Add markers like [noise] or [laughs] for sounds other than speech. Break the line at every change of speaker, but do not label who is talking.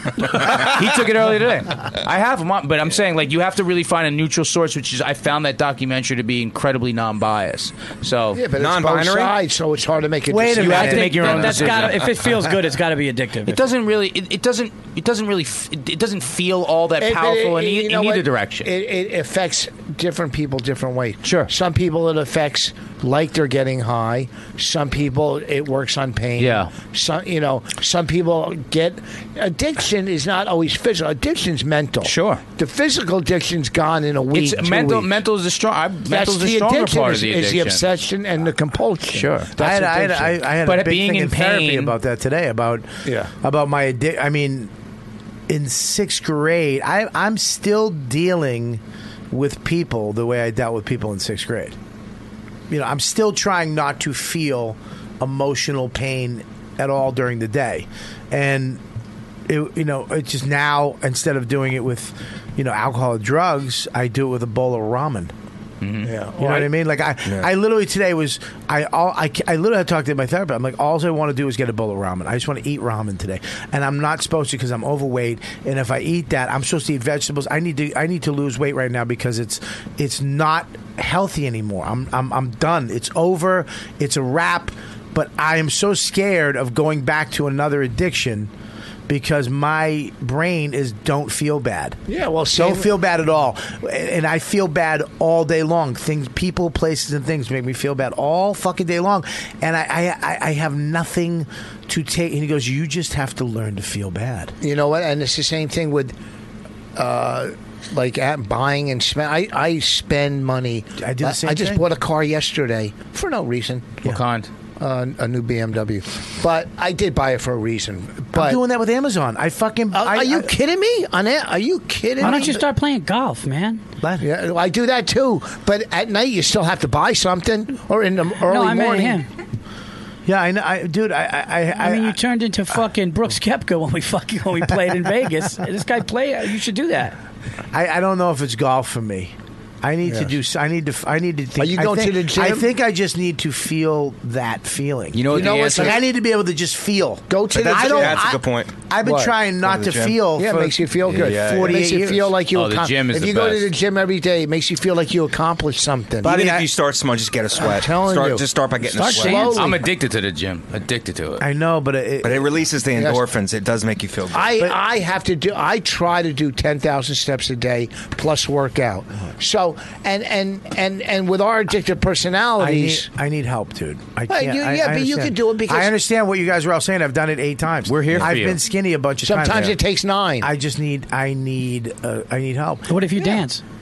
he took it earlier today. I have them on, but I'm saying like you have to really find a neutral source, which is I found that documentary to be incredibly non-biased. So
yeah, but non-binary, it's both sides, so it's hard to make a
Wait a
decision.
minute. You have to make your own
That's
decision.
gotta, if it feels
[laughs]
good, it's got to be addictive.
It doesn't really. It, it doesn't. It doesn't really. f- It, it doesn't feel all that
It- but
powerful
it-
in, e-
you
in
know
either
what?
direction.
It, it affects different people different ways. Sure. Some people it affects like they're getting high. Some people it works on pain.
Yeah.
Some you know some people get addiction is not always physical. Addiction's mental. Sure. The physical addiction's gone in a week.
it's
two
mental.
weeks.
Mental is the strong. I,
That's
mental is the
the
stronger
addiction
part
is,
of the
is
addiction.
obsession and the compulsion. Sure. That's
I had, I had,
addiction.
I, I had
But
a big
being
thing
in
in, therapy
pain-
about that today about
Yeah.
about my addi- I mean, in sixth grade, I, I'm still dealing with people the way I dealt with people in sixth grade. You know, I'm still trying not to feel emotional pain at all during the day, and it, you know, it's just now instead of doing it with you know alcohol or drugs, I do it with a bowl of ramen. Yeah. You know what I mean? Like I, I literally today was I all I, ca- I literally talked to my therapist. I'm like, all I want to do is get a bowl of ramen. I just want to eat ramen today, and I'm not supposed to because I'm overweight. And if I eat that, I'm supposed to eat vegetables. I need to I need to lose weight right now because it's it's not healthy anymore. I'm I'm I'm done. It's over. It's a wrap. But I am so scared of going back to another addiction. Because my brain is don't feel bad. Yeah, well, don't feel bad at all, and I feel bad all day long. Things, people, places, and things make me feel bad all fucking day long, and I, I, I- I have nothing to take. And he goes, "You just have to learn to feel bad."
You know what? And it's the same thing with, uh, like at buying and spend. I, I spend money. I
do the same
I just
thing.
bought a car yesterday for no reason. What
kind?
Uh, a new BMW, but I did buy it for a reason. But
I'm doing that with Amazon. I fucking.
are you kidding me? On it? Are you kidding?
Why
me?
don't you start playing golf, man?
Yeah, well, I do that too. But at night, you still have to buy something, or in the early
no, I meant
morning.
him.
Yeah, I know, I, dude. I, I,
I, mean, you turned into fucking Brooks Kepka when we fucking when we
[laughs]
played in Vegas. This guy play. You should do that.
I, I don't know if it's golf for me. I need to
Yeah.
do. s- I need to. f- I need to. Think,
Are you going
I
to
think,
the gym?
I think I just need to feel that feeling.
You know what You the know what's- answer-
Like I need to be able to just feel.
Go to the
I
gym.
don't,
That's a
I-
good point.
I've been
What?
trying
Go
not
to
to,
the gym.
feel.
Yeah, it
for
makes you feel good.
Yeah, yeah, yeah.
Forty-eight
Makes you
years.
feel like you
Oh, the
accom-
gym is
if
the
you go to
best.
the
the gym every day. It makes you feel like you accomplished something.
Even if you start small, just get a sweat.
telling
start,
you.
Just start by getting a
Start
sweat.
slowly.
I'm
[laughs] I'm
a-
addicted to the gym. Addicted to it.
I know, but it,
but it releases the
Yes.
endorphins. It does make you feel good.
I, I have to do I try to do 10,000 steps a day plus workout. So and and and and with our addictive
I need,
personalities
I need help, dude. I
Well,
can't.
you-
I-
yeah,
I
Oh, but you
understand.
can do it because-
I understand what you guys were all saying. I've done it eight times. We're
here for
I've
you.
been skinny a bunch of times.
Sometimes it takes nine.
I just need. I need. Uh, I need help.
What if you dance?